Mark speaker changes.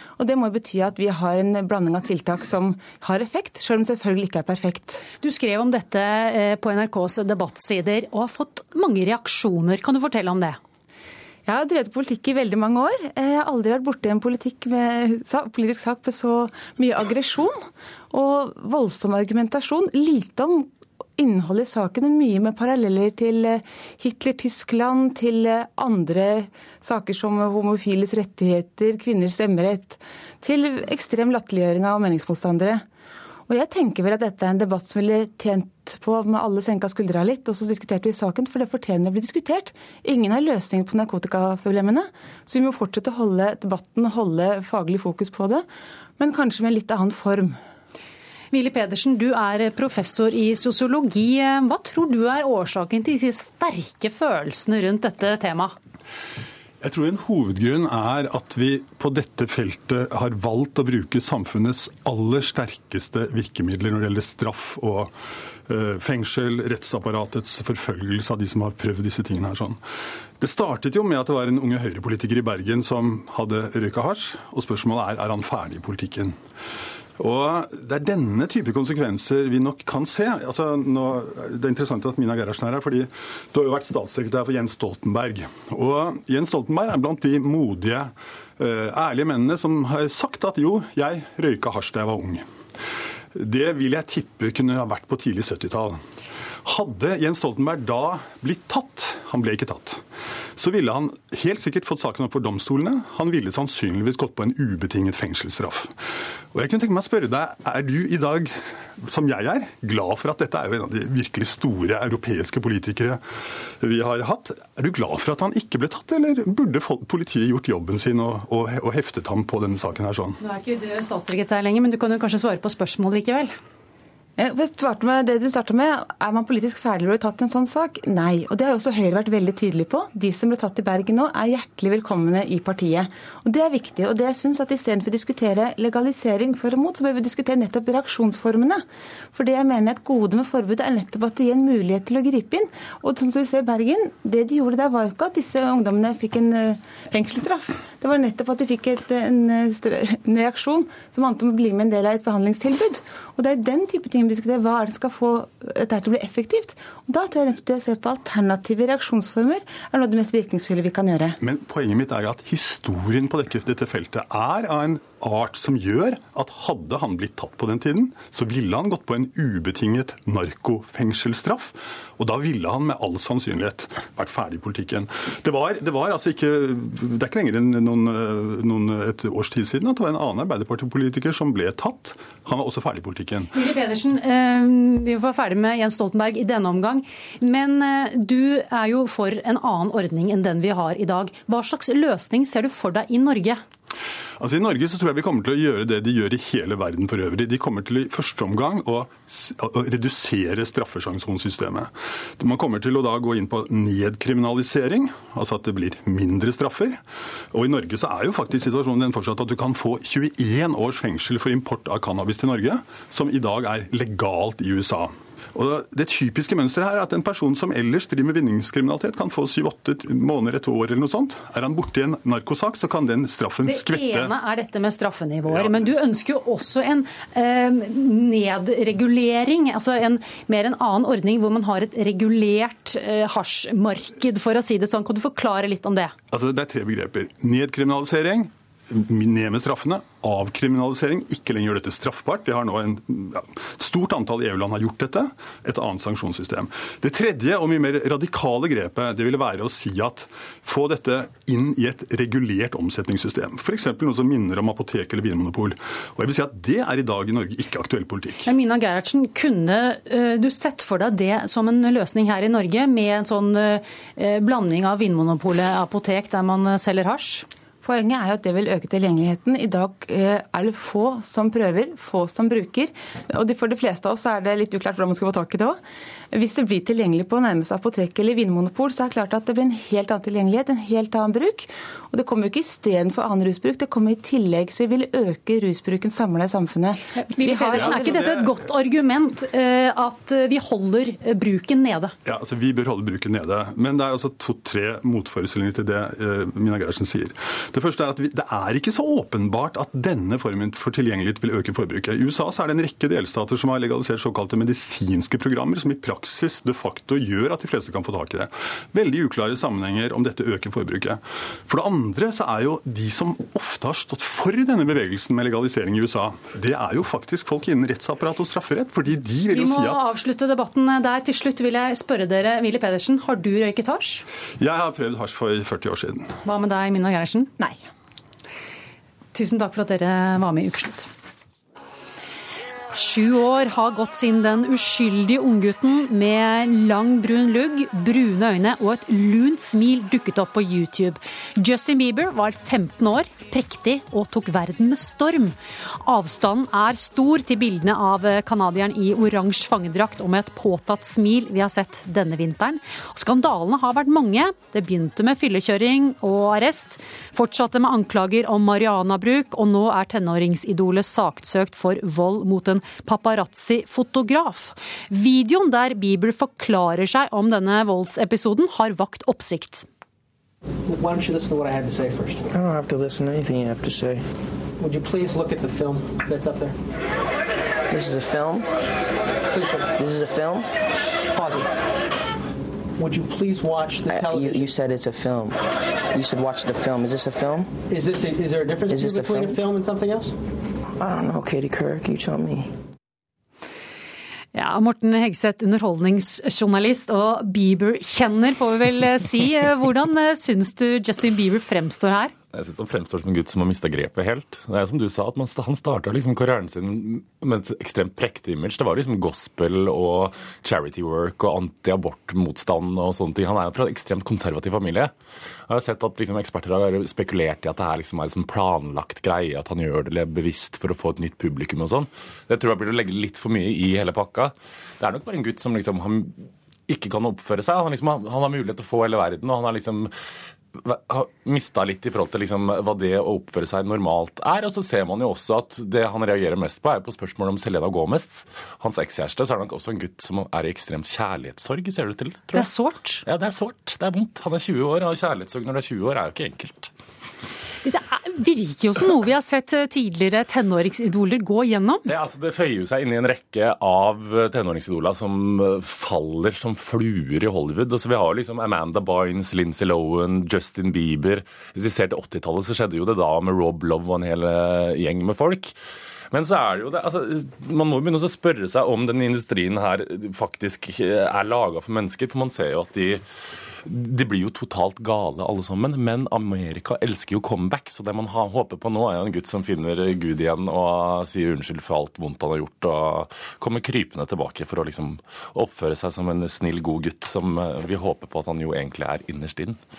Speaker 1: Og Det må bety at vi har en blanding av tiltak som har effekt, selv om det selvfølgelig ikke er perfekt.
Speaker 2: Du skrev om dette eh, på NRKs debattsider og har fått mange reaksjoner. Kan du fortelle om det?
Speaker 1: Jeg har drevet politikk i veldig mange år. Jeg har aldri vært borti en med, politisk sak med så mye aggresjon og voldsom argumentasjon. Lite om innholdet i saken, mye med paralleller til eh, Hitler-Tyskland, til eh, andre saker som homofiles rettigheter, kvinners stemmerett, til ekstrem latterliggjøring av meningsmotstandere. Og jeg tenker vel at dette er en debatt som ville tjent på med alle senka skuldra litt. Og så diskuterte vi saken, for det fortjener å bli diskutert. Ingen har løsninger på narkotikaproblemene. Så vi må fortsette å holde debatten, holde faglig fokus på det. Men kanskje med en litt annen form.
Speaker 2: Willy Pedersen, du er professor i sosiologi. Hva tror du er årsaken til disse sterke følelsene rundt dette temaet?
Speaker 3: Jeg tror en hovedgrunn er at vi på dette feltet har valgt å bruke samfunnets aller sterkeste virkemidler når det gjelder straff og uh, fengsel, rettsapparatets forfølgelse av de som har prøvd disse tingene her. sånn. Det startet jo med at det var en unge høyrepolitiker i Bergen som hadde røyka hasj, og spørsmålet er er han ferdig i politikken. Og Det er denne type konsekvenser vi nok kan se. Altså, nå, det er interessant at Mina Gerhardsen er her, fordi du har jo vært statssekretær for Jens Stoltenberg. Og Jens Stoltenberg er blant de modige, eh, ærlige mennene som har sagt at jo, jeg røyka hasj da jeg var ung. Det vil jeg tippe kunne ha vært på tidlig 70-tall. Hadde Jens Stoltenberg da blitt tatt, han ble ikke tatt, så ville han helt sikkert fått saken opp for domstolene. Han ville sannsynligvis gått på en ubetinget fengselsstraff. Og jeg kunne tenke meg å spørre deg, Er du i dag, som jeg er, glad for at dette er jo en av de virkelig store europeiske politikere vi har hatt? Er du glad for at han ikke ble tatt, eller burde politiet gjort jobben sin og, og, og heftet ham på denne saken her sånn?
Speaker 2: Nå er ikke du statssekretær lenger, men du kan jo kanskje svare på spørsmålet likevel?
Speaker 1: Med det du starta med, Er man politisk ferdig når du har tatt en sånn sak? Nei. Og Det har også Høyre vært veldig tydelig på. De som ble tatt i Bergen nå, er hjertelig velkomne i partiet. Og Det er viktig. og det jeg synes at Istedenfor å diskutere legalisering for og mot, så bør vi diskutere nettopp reaksjonsformene. For det jeg mener er et gode med forbudet, er nettopp at det gir en mulighet til å gripe inn. Og sånn som vi ser i Bergen, Det de gjorde der, var jo ikke at disse ungdommene fikk en uh, fengselsstraff. Det var nettopp at de fikk et, en, en reaksjon som handlet om å bli med en del av et behandlingstilbud. Og det er den type ting diskutere hva er det skal få dette til å bli effektivt. Og Da tror jeg nettopp det å se på alternative reaksjonsformer er noe av det mest virkningsfulle vi kan gjøre.
Speaker 3: Men poenget mitt er at historien på dette feltet er av en art som gjør at hadde han blitt tatt på den tiden, så ville han gått på en ubetinget narkofengselsstraff. Og da ville han med all sannsynlighet vært ferdig i politikken. Det var, det var altså ikke Det er ikke lenger enn noen, noen, et års tid siden at det var en annen arbeiderpartipolitiker som ble tatt. Han var også ferdig i politikken.
Speaker 2: Willy Pedersen, vi vi var ferdig med Jens Stoltenberg i denne omgang. Men eh, du er jo for en annen ordning enn den vi har i dag. Hva slags løsning ser du for deg i Norge?
Speaker 3: Altså I Norge så tror jeg vi kommer til å gjøre det de gjør i hele verden for øvrig. De kommer til i første omgang å, å redusere straffesanksjonssystemet. Man kommer til å da gå inn på nedkriminalisering, altså at det blir mindre straffer. Og I Norge så er jo faktisk situasjonen den fortsatt at du kan få 21 års fengsel for import av cannabis til Norge, som i dag er legalt i USA. Og Det typiske mønsteret her er at en person som ellers driver med vinningskriminalitet, kan få syv-åtte måneder, et år eller noe sånt. Er han borti en narkosak, så kan den straffen
Speaker 2: det
Speaker 3: skvette.
Speaker 2: Det ene er dette med straffenivåer, ja, men du ønsker jo også en eh, nedregulering. Altså en, mer en annen ordning hvor man har et regulert eh, hasjmarked, for å si det sånn. Kan du forklare litt om det?
Speaker 3: Altså, det er tre begreper. Nedkriminalisering, ned med straffene avkriminalisering, ikke lenger gjør dette straffbart. Det har nå en, ja, stort antall EU-land har gjort dette. Et annet sanksjonssystem. Det tredje og mye mer radikale grepet det ville være å si at få dette inn i et regulert omsetningssystem. F.eks. noe som minner om apotek eller vinmonopol. Og jeg vil si at Det er i dag i Norge ikke aktuell politikk.
Speaker 2: Mina Gerhardsen, kunne uh, du sett for deg det som en løsning her i Norge, med en sånn uh, blanding av Vinmonopolet apotek der man selger hasj?
Speaker 1: Poenget er jo at det vil øke tilgjengeligheten. I dag eh, er det få som prøver, få som bruker. Og for de fleste av oss er det litt uklart hvordan man skal få tak i det òg. Hvis det blir tilgjengelig på nærmeste apotek eller vinmonopol, så er det klart at det blir en helt annen tilgjengelighet, en helt annen bruk. Og det kommer jo ikke istedenfor annen rusbruk, det kommer i tillegg. Så vi vil øke rusbruken samla i samfunnet.
Speaker 2: Vi har, er ikke dette et godt argument eh, at vi holder bruken nede?
Speaker 3: Ja, altså Vi bør holde bruken nede. Men det er altså to-tre motforestillinger til det Mina Gerhardsen sier. Det første er at vi, det er ikke så åpenbart at denne formen for tilgjengelighet vil øke forbruket. I USA så er det en rekke delstater som har legalisert såkalte medisinske programmer, som i praksis de facto gjør at de fleste kan få tak i det. Veldig uklare sammenhenger om dette øker forbruket. For det andre så er jo de som ofte har stått for denne bevegelsen med legalisering i USA, det er jo faktisk folk innen rettsapparat og strafferett. fordi de vil jo si at...
Speaker 2: Vi må avslutte debatten der. Til slutt vil jeg spørre dere, Willy Pedersen, har du røyket hasj?
Speaker 3: Jeg har prøvd hasj for 40 år siden.
Speaker 2: Hva med deg, Minna Gerhardsen?
Speaker 1: Nei.
Speaker 2: Tusen takk for at dere var med i Ukeslutt. Sju år har gått siden den uskyldige unggutten med lang, brun lugg, brune øyne og et lunt smil dukket opp på YouTube. Justin Bieber var 15 år, prektig og tok verden med storm. Avstanden er stor til bildene av canadieren i oransje fangedrakt og med et påtatt smil vi har sett denne vinteren. Skandalene har vært mange. Det begynte med fyllekjøring og arrest, fortsatte med anklager om marihuanabruk, og nå er tenåringsidolet saksøkt for vold mot en paparazzi-fotograf. Videoen der Bieber forklarer seg om denne voldsepisoden, har vakt oppsikt.
Speaker 4: Why don't you listen to what I have to say first?
Speaker 5: I don't have to listen to anything you have to say.
Speaker 4: Would you please look at the film that's up there?
Speaker 5: This is a film?
Speaker 4: Please.
Speaker 5: This is a film?
Speaker 4: Pause it. Would you please watch the
Speaker 5: Uh, you, you said it's a film. You said watch the film. Is this a film?
Speaker 4: Is this a, is there a difference
Speaker 5: Is this a
Speaker 4: between a
Speaker 5: film?
Speaker 4: film and something else?
Speaker 5: I don't know, Katie Kirk. You tell me.
Speaker 2: Ja, Morten Hegseth, underholdningsjournalist og Bieber-kjenner, får vi vel eh, si. Eh, Hvordan eh, syns du Justin Bieber fremstår her?
Speaker 6: Jeg synes Han fremstår som en gutt som har mista grepet helt. Det er som du sa, at man, Han starta liksom karrieren sin med et ekstremt prektig image. Det var liksom gospel og charity work og anti-abortmotstand og sånne ting. Han er fra en ekstremt konservativ familie. Jeg har sett at liksom eksperter har spekulert i at det her liksom er en sånn planlagt greie, at han gjør det bevisst for å få et nytt publikum og sånn. Det tror jeg blir å legge litt for mye i hele pakka. Det er nok bare en gutt som liksom han ikke kan oppføre seg. Han, liksom, han har mulighet til å få hele verden, og han er liksom mista litt i forhold til liksom hva det å oppføre seg normalt er. Og så ser man jo også at det han reagerer mest på, er på spørsmålet om Selena Gomez. Hans ekskjæreste. Så er det nok også en gutt som er i ekstremt kjærlighetssorg, ser det til.
Speaker 2: Det er sårt.
Speaker 6: Ja, det er sårt. Det er vondt. Han er 20 år, og kjærlighetssorg når du er 20 år er jo ikke enkelt.
Speaker 2: Det virker jo som noe vi har sett eh, tidligere tenåringsidoler gå gjennom.
Speaker 6: Det, altså Det føyer seg inn i en rekke av tenåringsidoler som eh, faller som fluer i Hollywood. Altså, Vi har liksom Amanda Bynes, Lindsay Lohan, Justin Bieber. Hvis vi ser til 80-tallet, så skjedde jo det da med Rob Love og en hel eh, gjeng med folk. Men så er det jo det, altså, man må begynne å spørre seg om den industrien her faktisk er laga for mennesker. For man ser jo at de de blir jo totalt gale alle sammen, men Amerika elsker jo comeback. Så det man har, håper på nå, er jo en gutt som finner Gud igjen og sier unnskyld for alt vondt han har gjort, og kommer krypende tilbake for å liksom oppføre seg som en snill, god gutt som eh, vi håper på at han jo egentlig er innerst inn.